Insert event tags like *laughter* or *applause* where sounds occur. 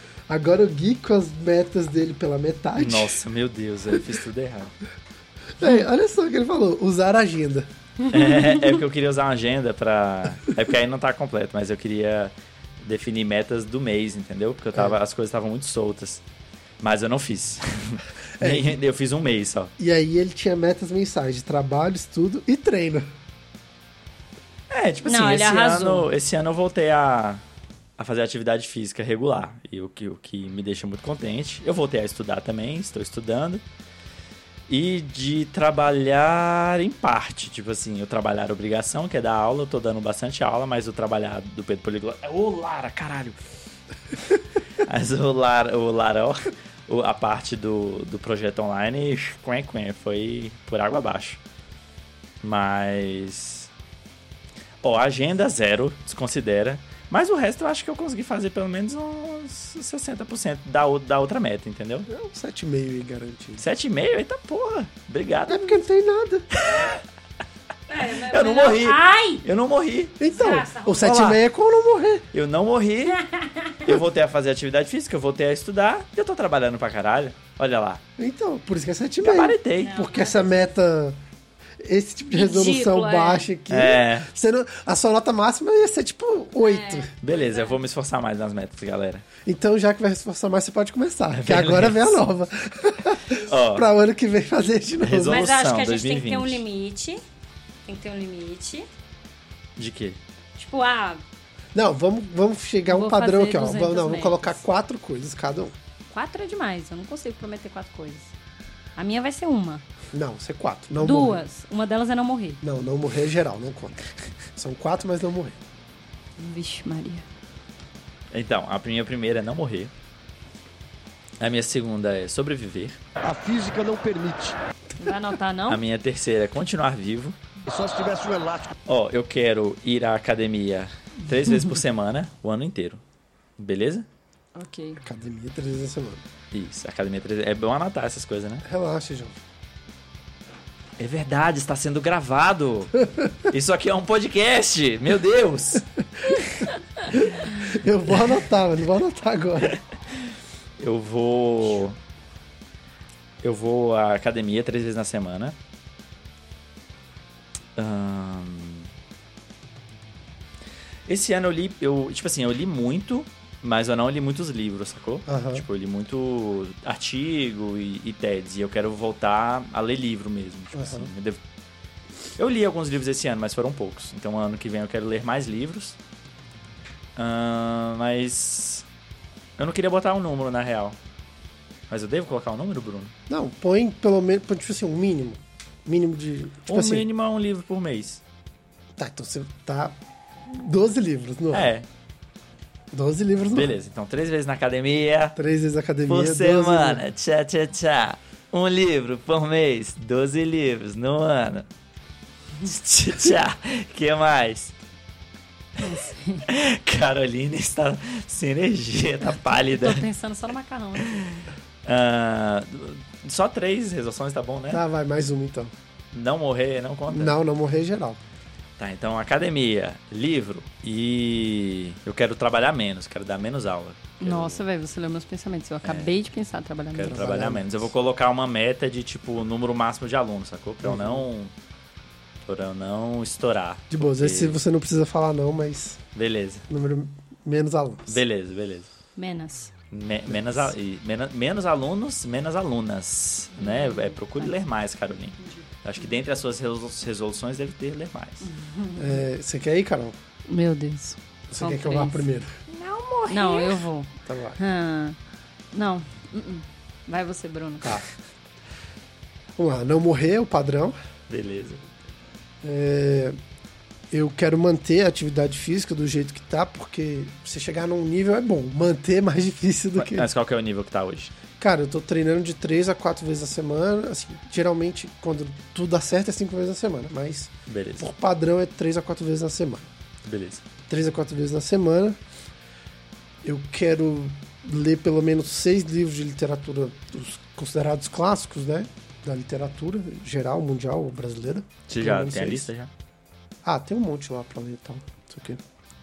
Agora o Gui com as metas dele pela metade. Nossa, meu Deus, eu fiz tudo errado. É, olha só o que ele falou, usar a agenda. É, é porque eu queria usar uma agenda pra. É porque aí não tá completo, mas eu queria definir metas do mês, entendeu? Porque eu tava, as coisas estavam muito soltas. Mas eu não fiz. Nem- Eu fiz um mês só. E aí ele tinha metas mensais de trabalho, estudo e treino. É, tipo assim, Não, ele esse, arrasou. ano, esse ano eu voltei a, a fazer atividade física regular. E o que, o que me deixa muito contente. Eu voltei a estudar também, estou estudando. E de trabalhar em parte. Tipo assim, eu trabalhar obrigação, que é dar aula, eu tô dando bastante aula, mas o trabalhar do Pedro Poliglota. é, Ô, Lara, caralho! *laughs* mas o Lara, o Laró, o- a parte do, do projeto online, quen, quen, foi por água abaixo. Mas Ó, agenda zero, desconsidera. Mas o resto eu acho que eu consegui fazer pelo menos uns 60% da, ou- da outra meta, entendeu? É um 7,5 aí garantido. 7,5, eita porra. Obrigado. É porque não tem nada. É, né? Eu não morri. Ai! Eu não morri. Então, Desgraça, o 7,5 é como não morrer. Eu não morri. Eu voltei a fazer atividade física, eu voltei a estudar. E eu tô trabalhando pra caralho. Olha lá. Então, por isso que é 7,5. Gabaritei. Porque essa meta, esse tipo de resolução Ridícula, é. baixa aqui, É. você não- a sua nota máxima ia ser tipo 8. É. Beleza, eu vou me esforçar mais nas metas, galera. Então, Então, já que vai esforçar mais, você pode começar. Que Beleza. agora vem a nova. É Ó. pra o ano que vem fazer de novo. Resol- Mas eu acho que a Solução, gente tem que ter um 2020. limite. Tem que ter um limite. De quê? Tipo, ah, Não, vamos, vamos chegar a um Vou padrão fazer aqui, ó. Vamos, 200 não, vamos metros. colocar quatro coisas cada um. quatro é demais. Eu não consigo prometer quatro coisas. A minha vai ser uma. Não, ser quatro. Não morrer. Duas. Uma delas é não morrer. Não, não morrer é geral, não conta. São quatro, mas não morrer. Vixe, Maria. Então, a minha primeira é não morrer. A minha segunda é sobreviver. A física não permite. Não vai anotar, A não? minha terceira é continuar vivo. Só se tivesse um elástico. Ó, eu quero ir à academia três vezes por semana, o ano inteiro. Beleza? ok. Academia, três vezes a semana. Isso, academia três É bom anotar essas coisas, né? Relaxa, João. É verdade, está sendo *laughs* gravado. Isso aqui é um podcast. Meu Deus. Eu vou anotar, mas não vou anotar agora. Eu vou. Eu vou à academia três vezes na semana. Ahn, Esse ano eu li. Eu, tipo assim, eu li muito, mas eu não li muitos livros, sacou? Aham. Tipo, eu li muito artigo e, e TEDs. E eu quero voltar a ler livro mesmo. Tipo assim, eu, devo- eu li alguns livros esse ano, mas foram poucos. Então ano que vem eu quero ler mais livros. Ahn, mas. Eu não queria botar um número, na real. Mas eu devo colocar um número, Bruno? Não, põe pelo menos, põe, tipo assim, um mínimo. Mínimo de. Tipo o assim. mínimo é um livro por mês. Tá, então você tá. 12 livros, não é? É, 12 livros no ano. beleza. Então, três vezes na academia Três vezes academia. por 12 livros. semana. Tchá, tchá, tchá. Um livro por mês. Doze livros no ano. *laughs* Tchá, tchá. que mais? *laughs* Carolina está sem energia, tá pálida. Tô pensando só no macarrão. né? Ah, só três resoluções tá bom, né? Tá, vai, mais uma então. Não morrer, não conta. Não, não morrer geral. Tá, então academia, livro e eu quero trabalhar menos, quero dar menos aula. Quero- Nossa, velho, você leu meus pensamentos. Eu acabei de pensar trabalhando. É. Quero nisso. trabalhar, menos. Eu vou colocar uma meta de tipo o número máximo de alunos, sacou? Pra eu não pra eu não estourar. De boas, esse Porque- você não precisa falar, não, mas. Beleza. Número menos alunos. Beleza, beleza. Menos. Me- menos, a- e mena- menos alunos, menos alunas, né? É, procure ler mais, Carolina. Acho que dentre as suas resolu- resoluções deve ter ler mais. É, você quer ir, Carol? Meu Deus. Você São quer que eu vá três. primeiro? Não, eu vou. Então vai. Ah, não. Uh-uh. Vai você, Bruno. Tá. Vamos lá, não morrer é o padrão. Beleza. É, eu quero manter a atividade física do jeito que tá, porque você chegar num nível é bom. Manter é mais *laughs* difícil do que. Mas qual que é o nível que tá hoje? Cara, eu tô treinando de três a quatro vezes a semana. Assim, geralmente, quando tudo dá certo, é cinco vezes na semana. Mas, Beleza, por padrão, é três a quatro vezes na semana. beleza. Três a quatro vezes na semana. Eu quero ler pelo menos seis livros de literatura dos considerados clássicos, né? Da literatura geral, mundial, brasileira. Você Pelo já menos tem a seis. lista já? Ah, tem um monte lá pra ler e tal. Não sei o quê.